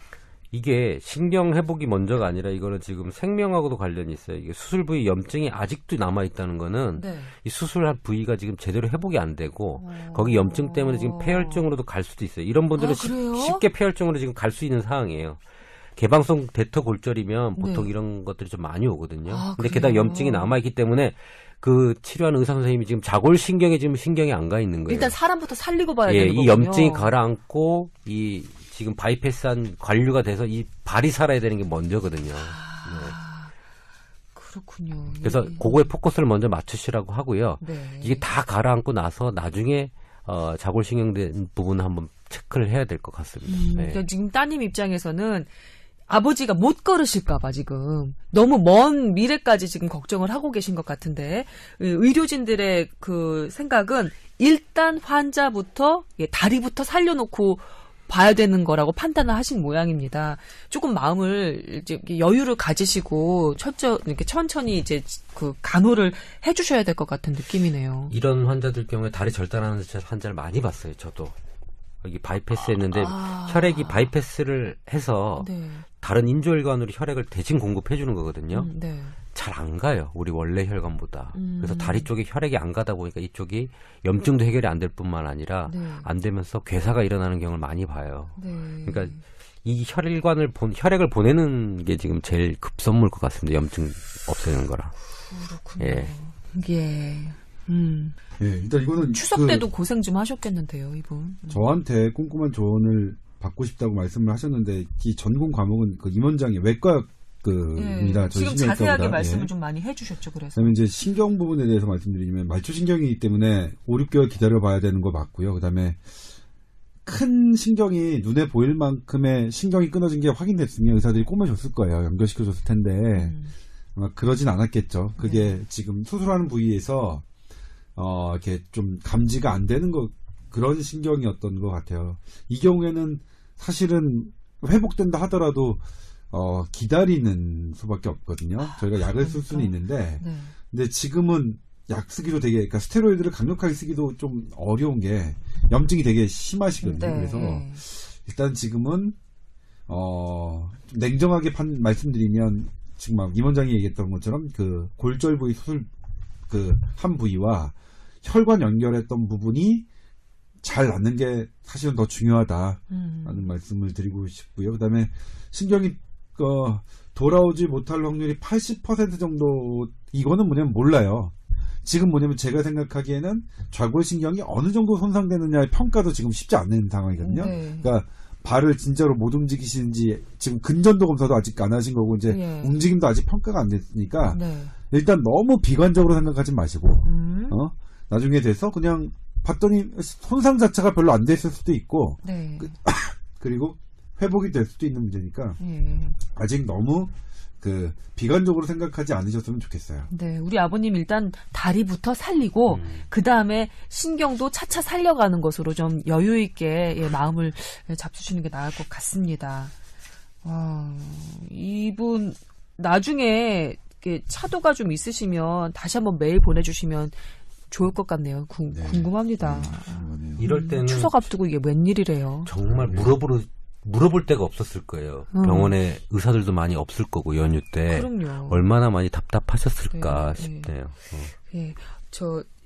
이게 신경 회복이 먼저가 아니라 이거는 지금 생명하고도 관련이 있어요. 이게 수술 부위 염증이 아직도 남아 있다는 거는 네. 이 수술한 부위가 지금 제대로 회복이 안 되고 어. 거기 염증 때문에 지금 폐혈증으로도 갈 수도 있어요. 이런 분들은 아, 쉽-? 쉽게 폐혈증으로 지금 갈 수 있는 상황이에요. 개방성 대퇴 골절이면 보통 네. 이런 것들이 좀 많이 오거든요. 아, 근데 그래요? 게다가 염증이 남아 있기 때문에 그 치료하는 의사 선생님이 지금 자골신경에 지금 신경이 안 가 있는 거예요. 일단 사람부터 살리고 봐야 예, 되는 이 거군요. 염증이 가라앉고 이 지금 바이패스한 관류가 돼서 이 발이 살아야 되는 게 먼저거든요. 아, 그렇군요. 그래서 예. 그거에 포커스를 먼저 맞추시라고 하고요. 네. 이게 다 가라앉고 나서 나중에 어, 자골신경된 부분을 한번 체크를 해야 될 것 같습니다. 음, 네. 그러니까 지금 따님 입장에서는 아버지가 못 걸으실까봐 지금 너무 먼 미래까지 지금 걱정을 하고 계신 것 같은데 의- 의료진들의 그 생각은 일단 환자부터 예, 다리부터 살려놓고 봐야 되는 거라고 판단을 하신 모양입니다. 조금 마음을 이제 여유를 가지시고 철저 이렇게 천천히 이제 그 간호를 해주셔야 될 것 같은 느낌이네요. 이런 환자들 경우에 다리 절단하는 환자를 많이 봤어요. 저도 여기 바이패스 했는데 아. 혈액이 바이패스를 해서 네. 다른 인조혈관으로 혈액을 대신 공급해 주는 거거든요. 음, 네. 잘 안 가요. 우리 원래 혈관보다. 음. 그래서 다리 쪽에 혈액이 안 가다 보니까 이쪽이 염증도 해결이 안 될 뿐만 아니라 네. 안 되면서 괴사가 일어나는 경우를 많이 봐요. 네. 그러니까 이 혈관을 본 혈액을 보내는 게 지금 제일 급선무일 것 같습니다. 염증 없애는 거라. 그렇군요. 예. 예. 음. 예, 일단 이거는 추석 그 때도 고생 좀 하셨겠는데요, 이분. 음. 저한테 꼼꼼한 조언을 받고 싶다고 말씀을 하셨는데 이 전공 과목은 그 임원장이 외과 그입니다. 예, 지금. 자세하게 말씀을 예. 좀 많이 해주셨죠. 그래서. 그다음에 이제 신경 부분에 대해서 말씀드리면 말초 신경이기 때문에 5, 6개월 기다려 봐야 되는 거 맞고요. 그다음에 큰 신경이 눈에 보일 만큼의 신경이 끊어진 게 확인됐으면 의사들이 꼬매줬을 거예요. 연결시켜줬을 텐데 음. 아마 그러진 않았겠죠. 그게 지금 수술하는 부위에서 어 이렇게 좀 감지가 안 되는 거 그런 신경이었던 것 같아요. 이 경우에는 사실은 회복된다 하더라도 어 기다리는 수밖에 없거든요. 저희가 약을 쓸 수는 있는데 네. 근데 지금은 약 쓰기도 되게 그러니까 스테로이드를 강력하게 쓰기도 좀 어려운 게 염증이 되게 심하시거든요. 네. 그래서 일단 지금은 어, 좀 냉정하게 판, 말씀드리면 지금 막 임원장이 얘기했던 것처럼 그 골절 부위 수술 그 한 부위와 혈관 연결했던 부분이 잘 낫는 게 사실은 더 중요하다라는 음. 말씀을 드리고 싶고요. 그다음에 신경이 어, 돌아오지 못할 확률이 80% 정도 이거는 뭐냐면 몰라요. 지금 뭐냐면 제가 생각하기에는 좌골신경이 어느 정도 손상되느냐의 평가도 지금 쉽지 않은 상황이거든요. 네. 그러니까 발을 진짜로 못 움직이시는지 지금 근전도 검사도 아직 안 하신 거고 이제 예. 움직임도 아직 평가가 안 됐으니까 네. 일단 너무 비관적으로 생각하지 마시고 음. 어 나중에 돼서 그냥 봤더니 손상 자체가 별로 안 됐을 수도 있고 네. 그 리고 회복이 될 수도 있는 문제니까 예. 아직 너무 그 비관적으로 생각하지 않으셨으면 좋겠어요. 네, 우리 아버님 일단 다리부터 살리고 음. 그 다음에 신경도 차차 살려가는 것으로 좀 여유 있게 예, 마음을 잡수시는 게 나을 것 같습니다. 와, 이분 나중에 차도가 좀 있으시면 다시 한번 메일 보내주시면 좋을 것 같네요. 궁, 네. 궁금합니다. 그러네요. 이럴 때는 추석 앞두고 이게 웬일이래요. 정말 물어보러 물어볼 데가 없었을 거예요. 음. 병원에 의사들도 많이 없을 거고 연휴 때 그럼요. 얼마나 많이 답답하셨을까 네, 네. 싶네요. 어. 예, 저,